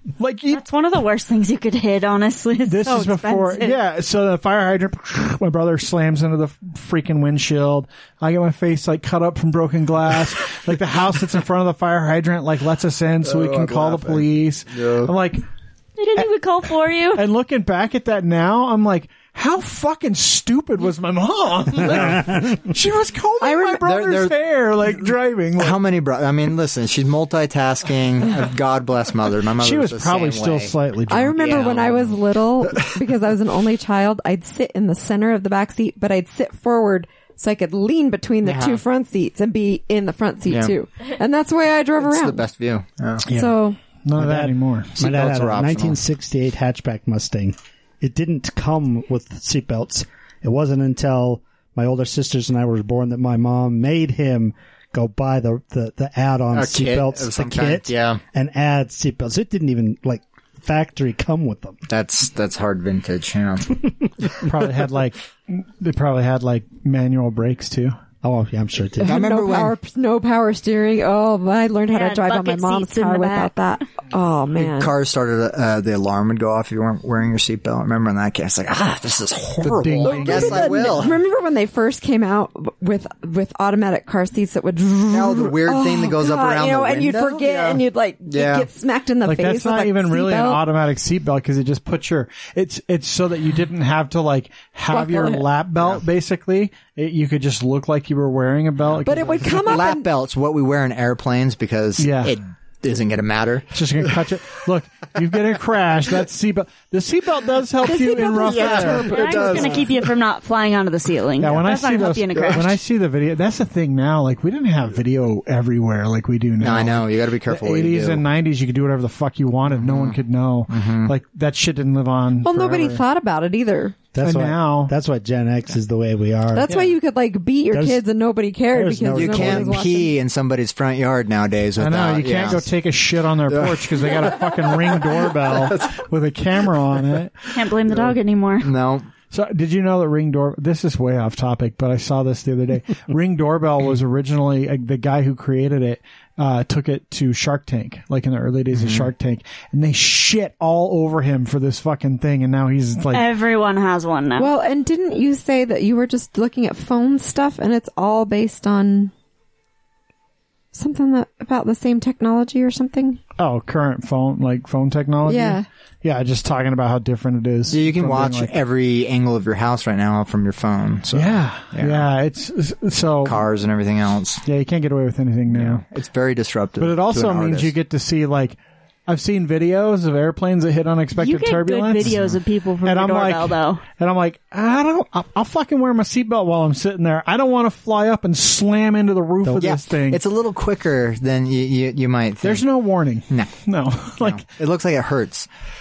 Like you, That's one of the worst things you could hit, honestly. It's This so is before, expensive. yeah. So the fire hydrant, my brother slams into the freaking windshield. I get my face like cut up from broken glass. like the house that's in front of the fire hydrant, like lets us in so we can Oh, I'm call the laughing. police. I'm like, They didn't even call for you. and looking back at that now, I'm like, how fucking stupid was my mom? she was combing my I rem- there- brother's there- hair, like driving. Like, How many? Bro- I mean, listen, she's multitasking. God bless mother. My mother. she was the probably same still way. slightly I drunk. remember Yeah. when I was little, because I was an only child, I'd sit in the center of the back seat, but I'd sit forward so I could lean between the Yeah. two front seats and be in the front seat Yeah. too. And that's the way I drove It's around. the best view. Yeah. So None of that anymore. My dad Seatbelts had a are optional. 1968 hatchback Mustang. It didn't come with seatbelts. It wasn't until my older sisters and I were born that my mom made him go buy the the, the add-on A kit seatbelts, of the some kind, kit, yeah. and add seatbelts. It didn't even like factory come with them. That's that's hard vintage. Yeah. Probably had like, they probably had like manual brakes too. Oh, yeah, I'm sure it did. I remember no when- power, no power steering. Oh, I learned how Yeah, to drive on my bucket mom's seats in car the without that. Oh Mm-hmm. man. Cars started. Uh, the alarm would go off if you weren't wearing your seatbelt. Remember in that case, like ah, this is ding. horrible. Oh, I guess Remember I the- will. Remember when they first came out with with automatic car seats that would now the weird thing that goes Oh, up around you know, the and you'd window? forget Yeah. and you'd like Yeah. get smacked in the like face. that's with, not like, even really an seatbelt. automatic seatbelt because it just puts your it's it's so that you didn't have to like have Buckle your it. lap belt basically it, you could just look like you were wearing a belt But it would come up Lap and belts, what we wear in airplanes, because Yeah. it isn't going to matter. it's just gonna cut it look you get in a crash that seatbelt the seatbelt does help The you in seatbelt rough does help weather Mine's gonna keep you from not flying onto the ceiling. yeah, when That's I see not gonna help those, you in a when crash. I see the video, that's the thing now. Like we didn't have video everywhere like we do now. No, I know. You got to be The careful. what you '80s do. Mm-hmm. and '90s, you could do whatever the fuck you wanted. No one could know. Like that shit didn't live on. well, nobody forever. thought about it either. That's And why. now- That's why Gen X is the way we are. That's why you could like beat your There's- kids and nobody cared there's because no- no, You You one can't was watching. pee in somebody's front yard nowadays. I Without, know you can't yeah. go take a shit on their porch because they got a fucking ring doorbell with a camera on it. Can't blame the dog anymore. Mm. No, So, did you know that ring door? This is way off topic, but I saw this the other day. ring doorbell was originally uh, the guy who created it uh, took it to Shark Tank, like in the early days Mm-hmm. of Shark Tank, and they shit all over him for this fucking thing, and now he's like. Everyone has one now. Well, and didn't you say that you were just looking at phone stuff and it's all based on something that about the same technology or something? Oh, current phone, like phone technology. Yeah. Yeah, just talking about how different it is. so you can from being watch like- every angle of your house right now from your phone. So yeah, yeah. it's so. cars and everything else. Yeah, you can't get away with anything now. It's very disruptive. But it also means you get to see like I've seen videos of airplanes that hit unexpected you get turbulence. good videos of people from and the I'm doorbell, like, though. and I'm like, I don't. I'll, I'll fucking wear my seatbelt while I'm sitting there. I don't want to fly up and slam into the roof of yeah, this thing. It's a little quicker than you you, you might. Think. There's no warning. No. no. like It looks like it hurts.